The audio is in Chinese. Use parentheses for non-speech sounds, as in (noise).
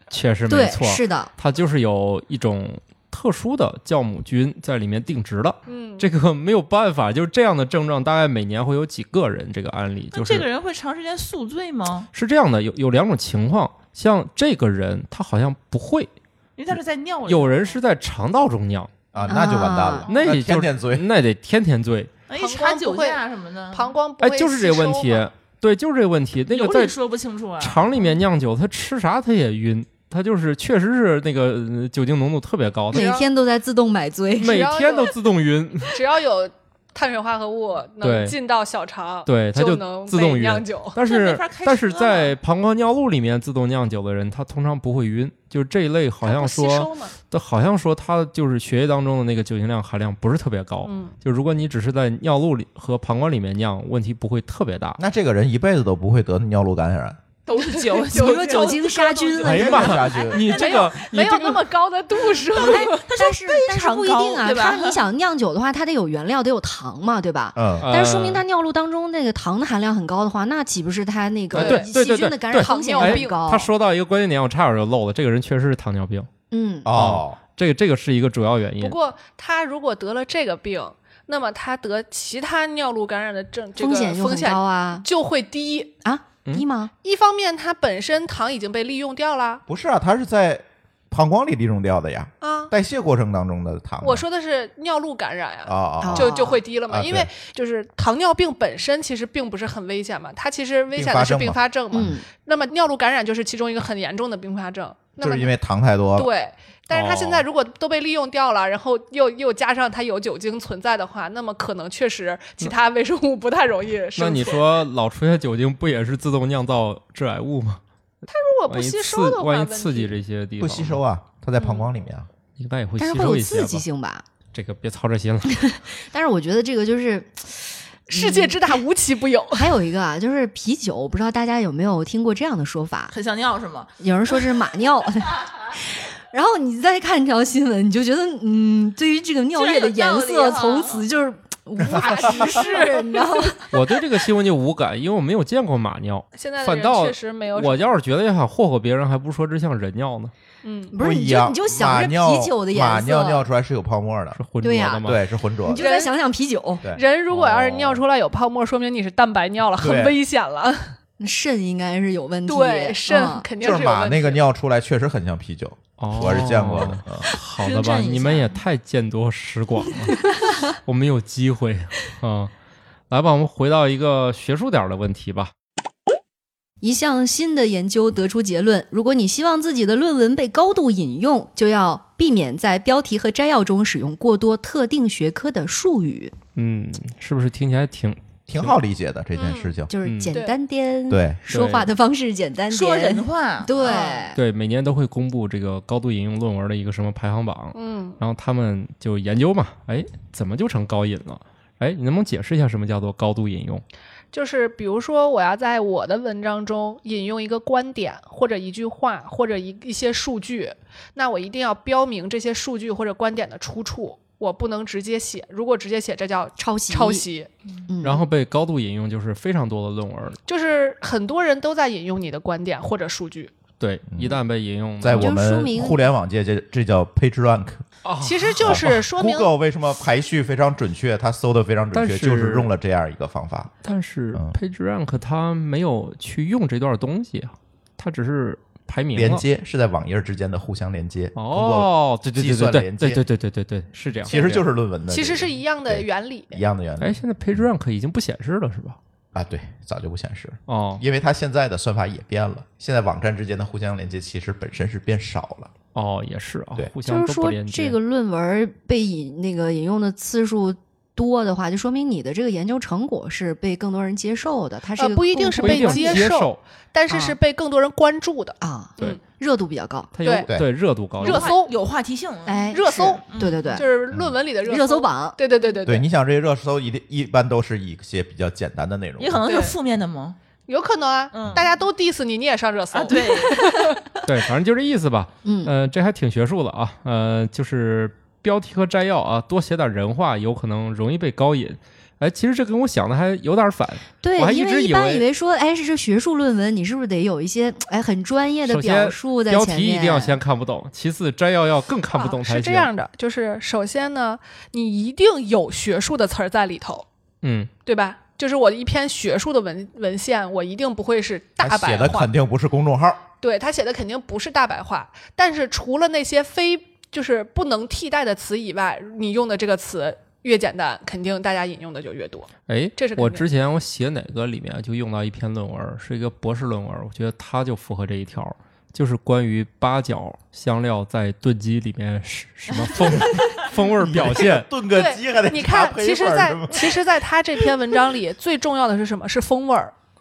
确实没对，错，是的，它就是有一种特殊的酵母菌在里面定植的，嗯，这个没有办法，就是这样的症状，大概每年会有几个人这个案例，那就是这个人会长时间宿醉吗？是这样的，有有两种情况，像这个人他好像不会，因为他是在尿里。啊有人是在肠道中尿。啊，那就完蛋了啊，那也天就天醉，那得天天醉。哎膀胱查酒不会驾什么的，膀胱不哎，会就是这个问题吸收嘛，对，就是这个问题。那个有在理说不清楚啊。肠里面酿酒，他吃啥他也晕，他就是确实是那个呃酒精浓度特别高，对他每天都在自动买醉。每天都自动晕，只要有碳水化合物对能进到小肠，对，他能自动被晕。酿酒。但那是没法开但是车在了膀胱尿路里面自动酿酒的人，他通常不会晕。就是这一类好它像不吸说，收嘛，他好像说他就是血液当中的那个酒精量含量不是特别高。嗯，就如果你只是在尿路里和膀胱里面酿，问题不会特别大。那这个人一辈子都不会得尿路感染。都是 (laughs) 酒， (laughs) 有没有酒精杀菌了哎呀真妈的 (laughs) 下去你这个你 (laughs) 没有这那个么高的度数。哎，但是但是常不一高定啊，对吧它你想酿酒的话，它得有原料，得有糖嘛，对吧？嗯，但是说明呃它尿路当中那个糖的含量很高的话，那岂不是它那哎个对对细对菌对的感染对风险哎很高？他说到一个关键点，我差点就漏了。这个人确实是糖尿病，嗯，哦，这个这个是一个主要原因不。过他如果得了这个病，那么他得其他尿路感染的症，这风个险就风很高险啊就会低。啊，嗯低吗？一方面，它本身糖已经被利用掉了不是啊，他是在膀胱里利用掉的呀，啊。代谢过程当中的糖啊。我说的是尿路感染呀、啊啊，就就会低了嘛，啊因为就是糖尿病本身其实并不是很危险嘛，它其实危险的是并并发症嘛。嗯，那么尿路感染就是其中一个很严重的并发症。那就么是因为糖太多了。对，但是它现哦在如果都被利用掉了，然后又又加上它有酒精存在的话，那么可能确实其他微生物不太容易那生你存。说老出现酒精不也是自动酿造致癌物吗？如呃果不万一吸刺收的话，万一问刺激题这些地不方吸收，啊，它在膀胱里面啊。嗯应该也会吸但是会收有一些刺激吧。性吧？这个别操这心了。 (laughs) 但是我觉得这个就是世界之大无奇不有。还有一个啊，就是啤酒，不知道大家有没有听过这样的说法？很像尿是吗？有人说这是马尿。然后你再看这条新闻，你就觉得，嗯，对于这个尿液的颜居然色，有道理啊从此就是无法直视，你知道吗？我对这个新闻就无感，因为我没有见过马尿。现在的反人倒确实没有什么，我要是觉得想霍霍别人，还不如说这像人尿呢，嗯，不是，一你就样，你就想马着尿啤酒的颜马色，尿尿出来是有泡沫的是，浑浊对呀的吗？，对，是浑浊你的。就再想想啤酒，对，人如果要是哦尿出来有泡沫，说明你是蛋白尿了，对很危险了。肾应该是有问题，对，肾嗯肯定就是有马问题那个尿出来确实很像啤酒，哦、我是见过的。嗯好的纠吧，正一你们下也太见多识广了， (laughs) 我们有机会啊、来吧，我们回到一个学术点儿的问题吧。一项新的研究得出结论：如果你希望自己的论文被高度引用，就要避免在标题和摘要中使用过多特定学科的术语，嗯，是不是听起来挺挺好理解的这件事情。就是嗯简单点，对，说话的方式简单点，说人话，对。嗯对？每年都会公布这个高度引用论文的一个什么排行榜，嗯，然后他们就研究嘛，哎，怎么就成高引了？哎，你能不能解释一下什么叫做高度引用？就是比如说，我要在我的文章中引用一个观点，或者一句话，或者一一些数据，那我一定要标明这些数据或者观点的出处，我不能直接写。如果直接写，这叫抄袭抄袭。嗯然后被高度引用就是非常多的论文，就是很多人都在引用你的观点或者数据，对，一旦被引用，在我就是说们明互联网界，这这叫 PageRank。啊其实就是说明 Google 为什么排序非常准确？它搜的非常准确，但是就是用了这样一个方法。但是嗯 PageRank 它没有去用这段东西啊，它只是排名了连。接是在网页之间的互相连接。通过，哦，对对计对算对连对接对对对对对，是这样。其实就是论文的这其个，实是一样的对原理。一样的原理哎，现在 PageRank 已经不显示了是吧？啊。对，早就不显示了，哦因为它现在的算法也变了。现在网站之间的互相连接其实本身是变少了。哦，也是啊对，互相都就是不说连，接这个论文被引那个引用的次数多的话，就说明你的这个研究成果是被更多人接受的，它是呃个不一定共是不同一被定的接接受，但是是被更多人关注的，啊，对嗯热度比较高，它有对热度高，热话搜有话题性，啊哎，热搜是对对对，就是论文里的嗯热搜。榜，对对对对对，，你想这些热搜一定一般都是一些比较简单的内容，也可能是对负面的吗？有可能啊，嗯大家都 diss 你，你也上热搜。啊， (laughs) 对，对，反正就这意思吧。嗯，呃，这还挺学术的啊，呃，就是标题和摘要啊，多写点人话，有可能容易被高引。哎，其实这跟我想的还有点反。对我还，一因直为一以般为以为说，哎，是这学术论文，你是不是得有一些哎很专业的首先表述在标前题面？一定要先看不懂，其次摘要要更看不懂啊才是这行。样的，就是首先呢，你一定有学术的词儿在里头，嗯，对吧？就是我一篇学术的文文献，我一定不会是大它白写的话肯，定不是公众号。。对他写的肯定不是大白话。但是除了那些非就是不能替代的词以外，你用的这个词越简单，肯定大家引用的就越多。哎，这是肯我定之前我写哪个里面就用到一篇论文，是一个博士论文，我觉得它就符合这一条，就是关于八角香料在炖鸡里面是什么 (laughs) 风风味儿表现 (laughs) 炖个鸡还得你查看，配其实方在，是吗其实，在他这篇文章里，最重要的是什么？是风味儿。